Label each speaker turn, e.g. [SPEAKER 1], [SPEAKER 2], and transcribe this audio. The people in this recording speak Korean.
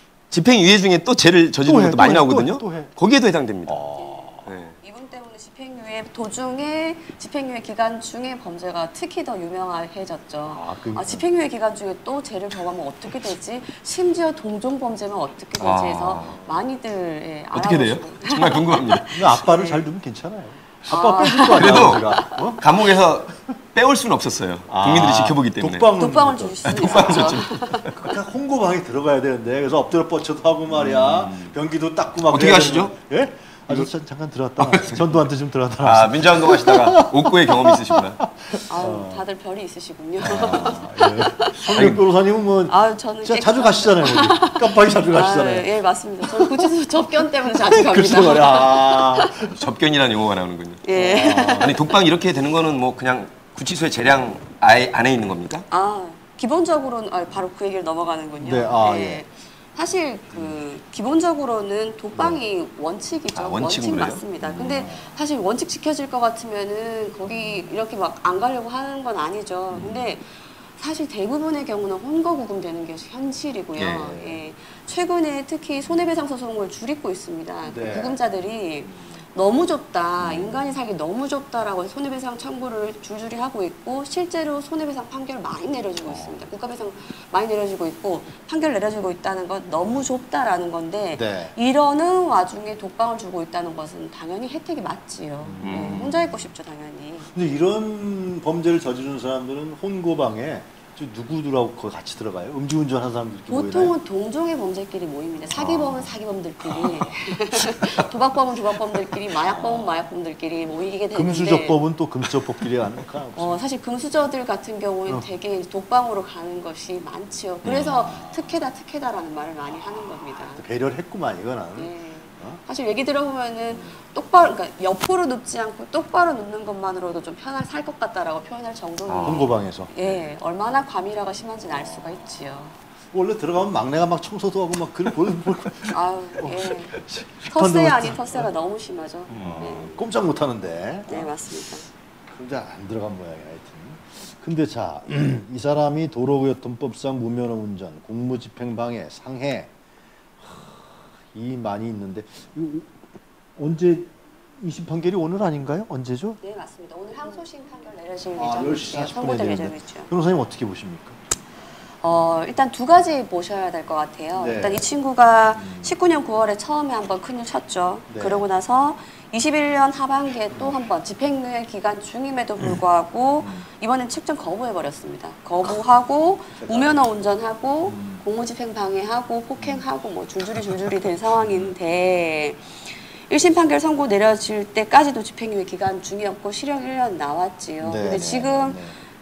[SPEAKER 1] 집행유예 중에 또 죄를 저지른 것도
[SPEAKER 2] 또
[SPEAKER 1] 많이
[SPEAKER 2] 해,
[SPEAKER 1] 나오거든요.
[SPEAKER 2] 또 해, 또 해.
[SPEAKER 1] 거기에도 해당됩니다.
[SPEAKER 2] 어.
[SPEAKER 1] 네.
[SPEAKER 3] 집행유예 도중에 집행유예 기간 중에 범죄가 특히 더 유명해졌죠.
[SPEAKER 2] 아, 그러니까.
[SPEAKER 3] 집행유예 기간 중에 또 죄를 범하면 어떻게 되지? 심지어 동종 범죄면 어떻게 되지?
[SPEAKER 1] 아.
[SPEAKER 3] 해서 많이들 예,
[SPEAKER 1] 어떻게 돼요? 정말 궁금합니다.
[SPEAKER 2] 아빠를 잘 두면 괜찮아요. 아빠
[SPEAKER 3] 아.
[SPEAKER 2] 빼줄 거.
[SPEAKER 1] 그래도.
[SPEAKER 2] 어?
[SPEAKER 1] 감옥에서 빼올 수는 없었어요. 국민들이
[SPEAKER 2] 아,
[SPEAKER 1] 지켜보기 때문에.
[SPEAKER 2] 독방은
[SPEAKER 3] 독방을
[SPEAKER 2] 좀-
[SPEAKER 3] 주실 수는 있었죠.
[SPEAKER 2] 그러니까 홍보방에 들어가야 되는데 그래서 엎드려 뻗쳐도 하고 말이야 변기도 닦고 막
[SPEAKER 1] 음. 어떻게 하시죠?
[SPEAKER 2] 되는- 예? 아, 저 잠- 잠깐 들어왔다 전두환한테 좀 들어왔다
[SPEAKER 1] 아. 민주화운동 하시다가 옥고의 경험이 있으시구나.
[SPEAKER 3] 아유, 다들 별이 있으시군요.
[SPEAKER 2] 아, 예. 변호사님은 뭐
[SPEAKER 3] 아유, 저는
[SPEAKER 2] 진짜
[SPEAKER 3] 깨끗한-
[SPEAKER 2] 자주 가시잖아요 깜빡이 자주 가시잖아요
[SPEAKER 3] 아, 예, 맞습니다. 저는 구치소 접견 때문에 자주
[SPEAKER 2] 글쎄
[SPEAKER 3] 갑니다.
[SPEAKER 2] 말이야 아,
[SPEAKER 1] 접견이라는 용어가 나오는군요.
[SPEAKER 3] 예.
[SPEAKER 1] 아 니 독방 이렇게 되는 거는 뭐 그냥 구치소의 재량 안에 있는 겁니까?
[SPEAKER 3] 아 기본적으로는 아, 바로 그 얘기를 넘어가는군요.
[SPEAKER 2] 네, 아, 예.
[SPEAKER 3] 사실 그 기본적으로는 독방이 원칙이죠.
[SPEAKER 1] 아,
[SPEAKER 3] 원칙
[SPEAKER 1] 그래요?
[SPEAKER 3] 맞습니다. 근데 사실 원칙 지켜질 것 같으면은 거기 이렇게 막 안 가려고 하는 건 아니죠. 근데 사실 대부분의 경우는 혼거 구금 되는 게 현실이고요.
[SPEAKER 1] 예.
[SPEAKER 3] 예. 최근에 특히 손해배상 소송을 줄이고 있습니다. 그
[SPEAKER 2] 네.
[SPEAKER 3] 구금자들이 너무 좁다, 인간이 살기 너무 좁다라고 해서 손해배상 청구를 줄줄이 하고 있고 실제로 손해배상 판결 많이 내려지고 있습니다. 국가배상 많이 내려지고 있고 판결 내려지고 있다는 건 너무 좁다라는 건데
[SPEAKER 2] 네.
[SPEAKER 3] 이러는 와중에 독방을 주고 있다는 것은 당연히 혜택이 맞지요.
[SPEAKER 1] 음.
[SPEAKER 3] 예, 혼자 있고 싶죠, 당연히.
[SPEAKER 2] 근데 이런 범죄를 저지르는 사람들은 혼고방에 저 누구들하고 거기 같이 들어가요? 음주운전 하는 사람들 이렇게 모이나요?
[SPEAKER 3] 보통은 동종의 범죄끼리 모입니다. 사기범은 사기범들끼리, 도박범은 도박범들끼리, 마약범은 마약범들끼리 모이게 되는데
[SPEAKER 2] 금수저법은 또 금수저법끼리 가는 거야.
[SPEAKER 3] 어, 사실 금수저들 같은 경우에는
[SPEAKER 2] 어.
[SPEAKER 3] 되게 독방으로 가는 것이 많지요. 그래서 특혜다 특혜다라는 말을 많이 하는 겁니다.
[SPEAKER 2] 배려를 했구만 이거는.
[SPEAKER 3] 예.
[SPEAKER 2] 어?
[SPEAKER 3] 사실 얘기 들어보면은 똑바로 그러니까 옆으로 눕지 않고 똑바로 눕는 것만으로도 좀 편할 살 것 같다라고 표현할 정도로
[SPEAKER 1] 아.
[SPEAKER 2] 혼고방에서.
[SPEAKER 3] 예 얼마나 과밀화가 심한지는 알 수가 있지요.
[SPEAKER 2] 원래 들어가면 막내가 막 청소도 하고 막 그런 뭘, 뭘
[SPEAKER 3] 아유 예 텃세
[SPEAKER 2] 못-
[SPEAKER 3] 아닌 텃세가 너무 심하죠.
[SPEAKER 2] 어, 꼼짝 못 하는데.
[SPEAKER 3] 네, 네 맞습니다.
[SPEAKER 2] 근데 안 들어간 모양이야 하여튼. 근데 자, 이 사람이 도로교통법상 무면허 운전, 공무집행 방해, 상해 하, 이 많이 있는데 언제 2심 판결이 오늘 아닌가요? 언제죠?
[SPEAKER 3] 네 맞습니다. 오늘 항소심 판결 내려질
[SPEAKER 2] 아, 10시
[SPEAKER 3] 예정이죠.
[SPEAKER 2] 40분에
[SPEAKER 3] 선고될. 예정이죠.
[SPEAKER 2] 변호사님 어떻게 보십니까?
[SPEAKER 3] 어, 일단 두 가지 보셔야 될 것 같아요.
[SPEAKER 2] 네.
[SPEAKER 3] 일단 이 친구가 19년 9월에 처음에 한번 큰일 쳤죠.
[SPEAKER 2] 네.
[SPEAKER 3] 그러고 나서 21년 하반기에 또 한 번 집행유예 기간 중임에도 불구하고 이번엔 책정 거부해버렸습니다. 거부하고 무면허 운전하고 공무집행 방해하고 폭행하고 뭐 줄줄이 줄줄이 된 상황인데 1심 판결 선고 내려질 때까지도 집행유예 기간 중이었고 실형 1년 나왔지요.
[SPEAKER 2] 네,
[SPEAKER 3] 근데
[SPEAKER 2] 네,
[SPEAKER 3] 지금
[SPEAKER 2] 네.